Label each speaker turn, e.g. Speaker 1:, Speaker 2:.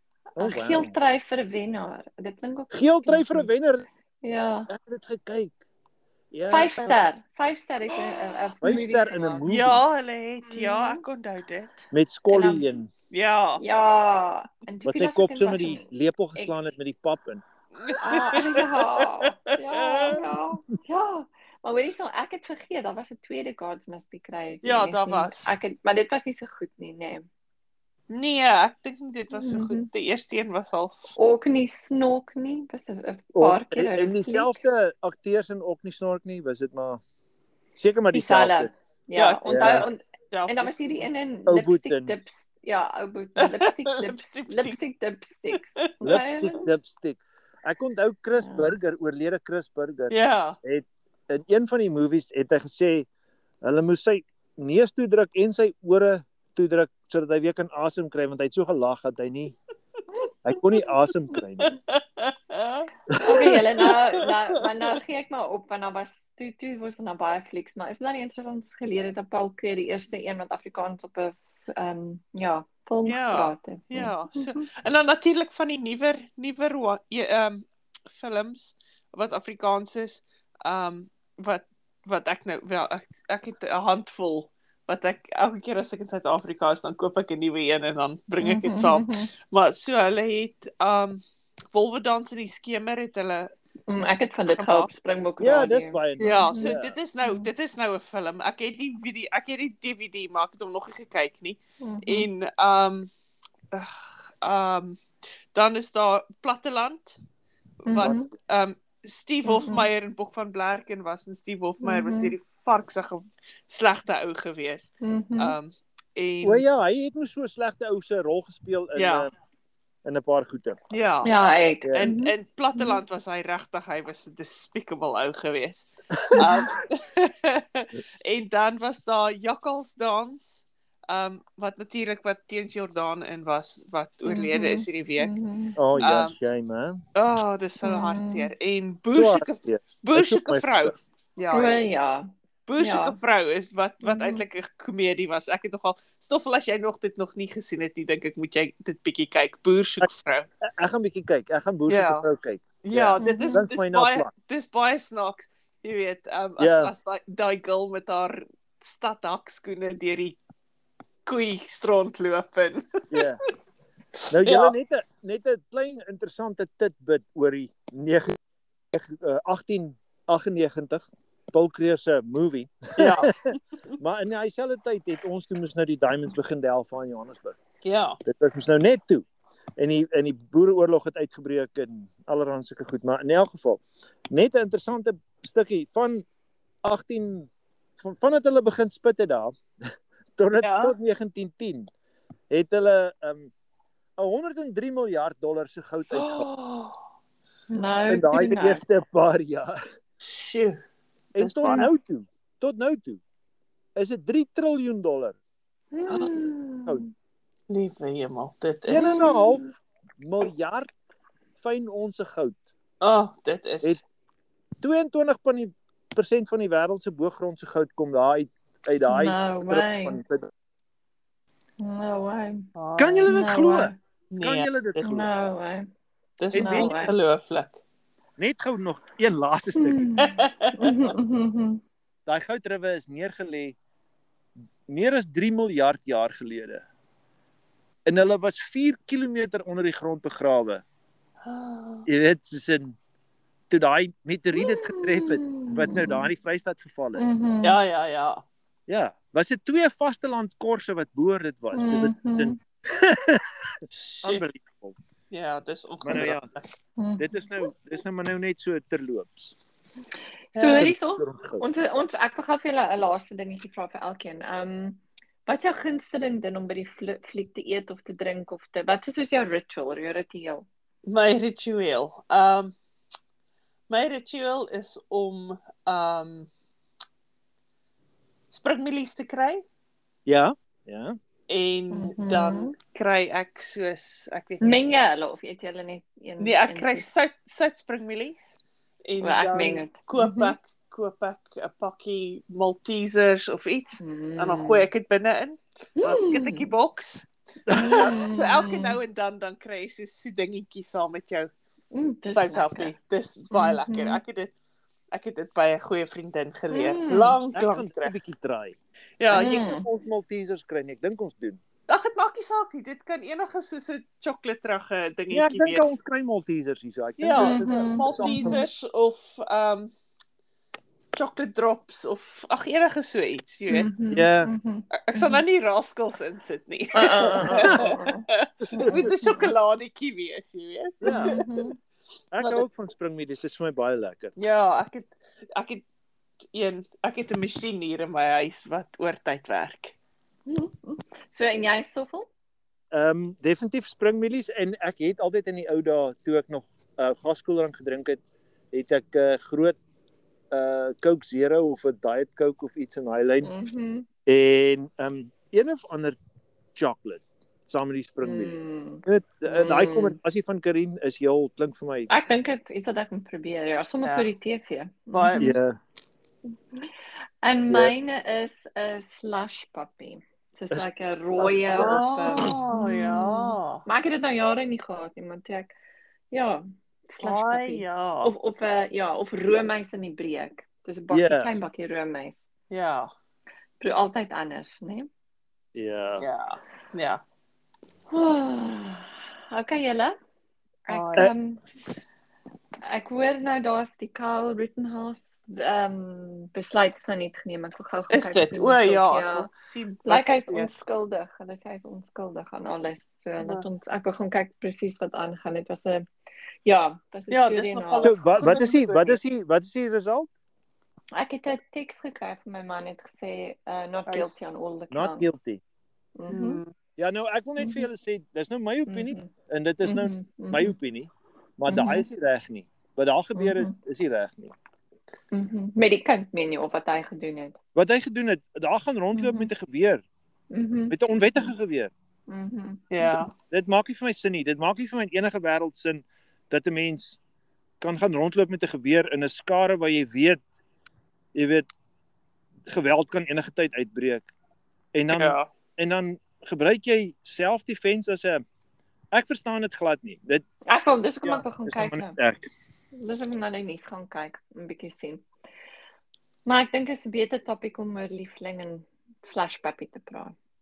Speaker 1: Oh, wow.
Speaker 2: wow.
Speaker 1: Geel trui vir 'n wenner. Dit klink ook
Speaker 2: Geel trei vir 'n wenner.
Speaker 1: Ja,
Speaker 2: Ek het dit gekyk.
Speaker 3: Eh,
Speaker 2: Ja.
Speaker 1: 5 ster. 5 ster het 'n 'n
Speaker 2: Vyf
Speaker 1: movie
Speaker 2: ster in 'n
Speaker 1: gemaak.
Speaker 2: movie.
Speaker 3: Ja, hulle het.
Speaker 1: Mm.
Speaker 3: Ja, ek onthou dit.
Speaker 2: Met
Speaker 1: En
Speaker 2: Scully
Speaker 1: dan-
Speaker 2: en
Speaker 3: Ja.
Speaker 1: Ja, en
Speaker 2: wat sy
Speaker 1: was
Speaker 2: kop
Speaker 1: ek in
Speaker 2: so met
Speaker 1: was
Speaker 2: die lepel geslaan het met die pap in.
Speaker 1: Ah, ja, ja, ja, ja. Maar weet jy so, ek het vergeet, daar was 'n tweede Gods Must Be Crazy.
Speaker 3: Ja,
Speaker 1: Net
Speaker 3: daar
Speaker 1: nie-
Speaker 3: was.
Speaker 1: Ek het, maar dit was nie so goed nie, nê. Nee.
Speaker 3: Nee, ek dink nie dit was so
Speaker 1: Mhm.
Speaker 3: goed. Die eerste een was half.
Speaker 1: Ook nie snok nie, was 'n 'n
Speaker 2: Oh,
Speaker 1: paar keer.
Speaker 2: en, en dieselfde akteurs en ook nie snork nie, was dit maar seker maar
Speaker 1: dieselfde.
Speaker 2: dieselfde.
Speaker 1: Ja,
Speaker 3: Ja,
Speaker 1: ja, onthou
Speaker 2: ja.
Speaker 1: on,
Speaker 3: Ja.
Speaker 1: en dan was hierdie een in
Speaker 2: Ou
Speaker 1: lipstick
Speaker 2: Boeten.
Speaker 1: dips. Ja, ou boet, lipstick dips,
Speaker 3: Lipstick stick.
Speaker 1: lipstick dipsticks.
Speaker 2: Lipstick,
Speaker 1: Onthou?
Speaker 2: lipstick. Ek onthou Chris
Speaker 1: Ja.
Speaker 2: Burger, oorlede Chris Burger.
Speaker 3: Ja.
Speaker 2: in een van die movies het hy gesê hulle moes sy neus toedruk en sy ore toedruk sodat hy weer kan asem kry want hy het so gelag dat hy nie hy kon nie asem kry nie.
Speaker 1: Okay, julle nou nou maar nou gee ek maar op want daar was toe toe was daar baie flieks, maar is dit dan nie interessant ons geleer het dat Paul Kreer die eerste een wat Afrikaans op 'n ehm um, ja, film
Speaker 3: Ja,
Speaker 1: gepraat het. Mhm.
Speaker 3: Ja, so en dan natuurlik van die nuwer nuwer wa- e- ehm films wat Afrikaans is, ehm wat wat ek nou wel ek, ek het 'n handvol wat ek elke keer as ek in Suid-Afrika is, dan koop ek 'n nuwe een en dan bring ek dit saam.
Speaker 1: Mhm.
Speaker 3: Maar so hulle het ehm Wolwe dans in die skemer het hulle
Speaker 1: Mm, ek het van dit
Speaker 3: Gemaak.
Speaker 1: gehou op Springbok Radio.
Speaker 2: Ja, dis baie. nice.
Speaker 3: ja, so
Speaker 1: Ja.
Speaker 3: dit is nou dit is nou 'n film. Ek het die video ek het die DVD maar ek het hom nog nie gekyk nie.
Speaker 1: Mhm.
Speaker 3: en ehm um, ehm um, dan is daar Platteland
Speaker 1: Mhm.
Speaker 3: wat ehm um, Steve
Speaker 1: Mhm.
Speaker 3: Hofmeyer en Bok van Blerken was en Steve Hofmeyer was
Speaker 1: Mhm.
Speaker 3: hierdie varksige slegte ou gewees.
Speaker 1: Mhm.
Speaker 3: Ehm um, en
Speaker 2: O ja, hy het mos so 'n slegte ou se rol gespeel in
Speaker 3: Ja.
Speaker 2: ja. in 'n paar goeie.
Speaker 3: ja. ja.
Speaker 1: Ja, ek.
Speaker 2: Ja.
Speaker 3: En
Speaker 1: Mhm.
Speaker 3: in Platteland was hy regtig hy was 'n despicable ou gewees. Um, en dan was daar Jakkals dans. Ehm um, wat natuurlik wat teens Jordaan in was wat oorlede
Speaker 1: Mhm.
Speaker 3: is hierdie week.
Speaker 1: Mhm.
Speaker 2: O oh, ja,
Speaker 3: Ehm,
Speaker 2: shame man.
Speaker 3: Oh, dis so
Speaker 1: Mm.
Speaker 3: hartseer. En
Speaker 2: So
Speaker 3: boersoeke
Speaker 2: Ja. hartseer. Ek soek
Speaker 3: boersoeke
Speaker 2: my
Speaker 3: vrou.
Speaker 2: vrou.
Speaker 1: O
Speaker 3: Ja,
Speaker 1: ja.
Speaker 3: boersoeke
Speaker 1: ja.
Speaker 3: vrou is wat wat
Speaker 1: Mm.
Speaker 3: eintlik 'n komedie was. Ek het nogal stoffel as jy nog dit nog nie gesien het nie, dink ek moet jy dit bietjie kyk. Boersoeke vrou.
Speaker 2: Ek, ek gaan bietjie kyk. Ek gaan boerse
Speaker 3: Ja.
Speaker 2: yeah. vrou kyk.
Speaker 3: Ja,
Speaker 2: Ja.
Speaker 3: dit is
Speaker 2: Klink
Speaker 3: dis
Speaker 2: my na
Speaker 3: baie
Speaker 2: plan.
Speaker 3: dis baie snaaks, jy weet, um, as
Speaker 2: Ja.
Speaker 3: as daai daai girl met haar stadhakskoene deur die koei strand loop en
Speaker 2: Ja. Nou jy
Speaker 3: Ja.
Speaker 2: ja. net 'n net 'n klein interessante tidbit oor die 9 eh, 1898 Paul Creer se movie.
Speaker 3: ja,
Speaker 2: Maar in dieselfde tyd het ons toe mos nou die diamonds begin delf aan Johannesburg.
Speaker 3: ja,
Speaker 2: Dit was mos nou net toe. En die en die boereoorlog het uitgebreek en allerlei sulke goed, maar in elk geval net 'n interessante stukkie van 18 van vandat hulle begin spit het daar tot dit,
Speaker 3: Ja.
Speaker 2: ja. tot 1910 het hulle um 'n 103 miljard dollar se goud uitgehaal
Speaker 3: oh,
Speaker 1: Nou.
Speaker 2: in daai
Speaker 1: toe nou.
Speaker 2: eerste paar jaar.
Speaker 3: sjoe,
Speaker 2: En
Speaker 3: Dis
Speaker 2: tot
Speaker 3: baie.
Speaker 2: nou toe, tot nou toe is dit 3 triljoen dollar.
Speaker 1: Mm.
Speaker 2: Goud.
Speaker 3: liewe hemel,
Speaker 2: Ja,
Speaker 3: dit is
Speaker 2: 1.5 miljard fyn onsse goud.
Speaker 3: oh, dit is
Speaker 2: Het- 22% van die wêreld se bogrondse goud kom daar uit uit daai
Speaker 1: No
Speaker 2: strip
Speaker 1: way.
Speaker 2: van
Speaker 1: No way.
Speaker 2: Kan julle dit
Speaker 1: No
Speaker 2: glo?
Speaker 1: way.
Speaker 2: Kan julle dit
Speaker 3: dit-
Speaker 2: glo?
Speaker 1: No way.
Speaker 3: Dis
Speaker 2: En
Speaker 3: nou
Speaker 1: weet-
Speaker 3: ongelooflik.
Speaker 2: Net gou nog een laaste stuk.
Speaker 1: Mm. Mhm.
Speaker 2: Daai goudruwe is neergelê meer as 3 miljard jaar gelede. En hulle was 4 km onder die grond begrawe. Jy weet soos in toe daai meteoriet dit getref het wat nou daar in die Vrystaat geval het.
Speaker 1: Mhm.
Speaker 3: Ja, ja, ja.
Speaker 2: Ja, was dit twee vastelandkorse wat boor dit was. Dit was
Speaker 1: Mhm.
Speaker 3: Shit.
Speaker 2: unbelievable.
Speaker 3: Ja, dis
Speaker 2: Maar nou ja,
Speaker 3: ongelukkig.
Speaker 2: dit is nou dis nou maar nou net so terloops.
Speaker 1: So
Speaker 3: Ja.
Speaker 1: hoorie so.
Speaker 2: Vir ons gou.
Speaker 1: Ons ons ek wil gou vir julle 'n laaste dingetjie vra vir elkeen. Ehm um, wat is jou gunsteling ding om by die fli- fliek te eet of te drink of te wat is soos jou ritual, jou ritueel?
Speaker 3: My ritueel. Ehm um, my ritueel is om ehm um, springmelies te kry
Speaker 2: Ja, ja.
Speaker 3: en mm
Speaker 1: Mhm.
Speaker 3: -hmm. dan kry ek soos ek weet nie.
Speaker 1: Meng jy hulle of eet jy hulle net een?
Speaker 3: Nee, ek
Speaker 1: een
Speaker 3: kry
Speaker 1: pies?
Speaker 3: sout sout springmelies en
Speaker 1: Wel, ek
Speaker 3: dan
Speaker 1: meng dit.
Speaker 3: koop
Speaker 1: Mhm.
Speaker 3: ek koop ek 'n pakkie Maltesers of iets mm.
Speaker 1: Mm.
Speaker 3: en dan gooi ek dit binne in. Dan skiet ek die boks.
Speaker 1: Mm.
Speaker 3: So elke nou en dan dan kry jy so so dingetjies saam met jou
Speaker 1: Mm, dis
Speaker 3: Sout help
Speaker 1: lekker.
Speaker 3: nie. Dis baie
Speaker 1: Mhm.
Speaker 3: lekker. Ek het dit ek het dit by 'n goeie vriendin geleer.
Speaker 1: Mm.
Speaker 3: Lank
Speaker 2: Ek gaan
Speaker 3: lank
Speaker 2: dit 'n
Speaker 3: terug.
Speaker 2: bietjie try.
Speaker 3: Ja,
Speaker 1: Mm.
Speaker 3: jy
Speaker 2: Ek dink ons Maltesers kry nie. Ek dink ons doen.
Speaker 3: ag dit maak nie saak nie. Dit kan enige soos 'n chocolaterige
Speaker 2: Ja, ek
Speaker 3: dingetjie
Speaker 2: dink ons
Speaker 3: wees.
Speaker 2: kry Maltesers hierso. Ek dink
Speaker 3: Ja,
Speaker 2: dit is
Speaker 3: dis
Speaker 1: Mhm.
Speaker 2: een-
Speaker 3: 'n Maltesers of ehm um, chocolate drops of ag enige so iets, jy weet.
Speaker 1: Mhm,
Speaker 2: Ja.
Speaker 1: mhm.
Speaker 3: Ek- Ek sal nou nie rascals insit nie.
Speaker 1: Uh, uh, uh, uh,
Speaker 3: Dit moet 'n sjokoladetjie wees, jy weet.
Speaker 2: Ja,
Speaker 1: uh. Mhm.
Speaker 2: ek
Speaker 3: Maar
Speaker 2: hou ook van springmelies. Dit is vir my baie lekker.
Speaker 3: Ja, ek het ek het een ek het 'n masjien hier in my huis wat oortyd werk.
Speaker 1: So en jy Stoffel?
Speaker 2: Ehm um, definitief springmelies en ek het altyd in die ou dae toe ek nog uh, gaskoeldrank gedrink het, het ek 'n uh, groot uh Coke Zero of 'n Diet Coke of iets in daai lyn
Speaker 1: Mhm.
Speaker 2: en ehm um, een of ander chocolate saam met die springmelie.
Speaker 1: Mm.
Speaker 2: Dit mm. daai
Speaker 1: Mm.
Speaker 2: kombinasie van Karin is heel klink vir my
Speaker 1: Ek dink dit iets wat ek moet probeer. Ja, sommer
Speaker 3: Ja.
Speaker 1: vir die TV.
Speaker 3: Baie
Speaker 2: ja,
Speaker 1: En myne is 'n slush puppy. Dis
Speaker 2: Is-
Speaker 1: like 'n rooi of 'n
Speaker 3: Oh, ja.
Speaker 1: Maar ek het dit nou jare nie gehad nie, maar toe ek ja, slush
Speaker 3: Ai
Speaker 1: puppy.
Speaker 3: ja.
Speaker 1: Of of 'n ja, of roomys in die breek. Dis 'n bakkie
Speaker 2: Ja.
Speaker 1: klein bakkie roomys.
Speaker 3: Ja.
Speaker 1: Proe altyd anders, né? Nee?
Speaker 2: ja.
Speaker 3: Ja. Ja.
Speaker 1: Oh, okay julle.
Speaker 3: Ah,
Speaker 1: Ek
Speaker 3: ja.
Speaker 1: um, ek hoor nou daar's die Karl Rittenhouse ehm um, besluit is nou nie geneem ek wil gou gaan
Speaker 3: Is
Speaker 1: kyk
Speaker 3: dit?
Speaker 1: hoe
Speaker 3: O
Speaker 1: dit
Speaker 3: ja,
Speaker 1: op-
Speaker 3: ek wil sien. wat
Speaker 1: Lyk hy's
Speaker 3: dit is. Ja.
Speaker 1: onskuldig. Hulle sê hy's onskuldig aan alles. So laat ons ek wil gaan kyk presies wat aangaan. Dit was 'n ja, was 'n
Speaker 3: Ja,
Speaker 1: studie
Speaker 3: dis
Speaker 1: en
Speaker 3: nogal-
Speaker 1: al.
Speaker 2: So wat wat is die wat is die wat is die result?
Speaker 1: Ek het 'n teks gekry van my man het gesê uh, not
Speaker 3: Hy's
Speaker 1: guilty on all the counts.
Speaker 2: Not guilty.
Speaker 1: Mhm.
Speaker 3: Mm.
Speaker 2: Ja nou ek wil net vir julle sê dis nou my opinie mm
Speaker 1: Mhm.
Speaker 2: -hmm. en dit is nou
Speaker 1: Mhm. Mhm.
Speaker 2: my opinie, maar
Speaker 1: Mhm.
Speaker 2: daai is nie reg nie. Wat daar gebeur het
Speaker 1: Mhm.
Speaker 2: is nie reg nie.
Speaker 1: Mhm. Met die kind meen jy of wat hy gedoen het?
Speaker 2: Wat hy gedoen het, daar gaan rondloop
Speaker 1: Mhm.
Speaker 2: met 'n geweer,
Speaker 1: Mhm.
Speaker 2: met 'n onwettige geweer.
Speaker 1: Mhm.
Speaker 3: Ja.
Speaker 2: Dit maak nie vir my sin nie. Dit maak nie vir my in enige wêreld sin dat 'n mens kan gaan rondloop met 'n geweer in 'n skare waar jy weet jy weet geweld kan enige tyd uitbreek. En dan ja.
Speaker 3: Ja.
Speaker 2: en dan gebruik jy self-defense as 'n ek verstaan dit glad nie. Dit
Speaker 1: Ek wil dis kom
Speaker 2: Ja,
Speaker 1: ek begin
Speaker 2: is nou
Speaker 1: kyk
Speaker 2: maar
Speaker 1: nou.
Speaker 2: net ek.
Speaker 1: Dis ek nou net nuus gaan kyk, 'n bietjie sien. Maar ek dink dit is 'n beter topik om oor liefling en slash puppy te praat.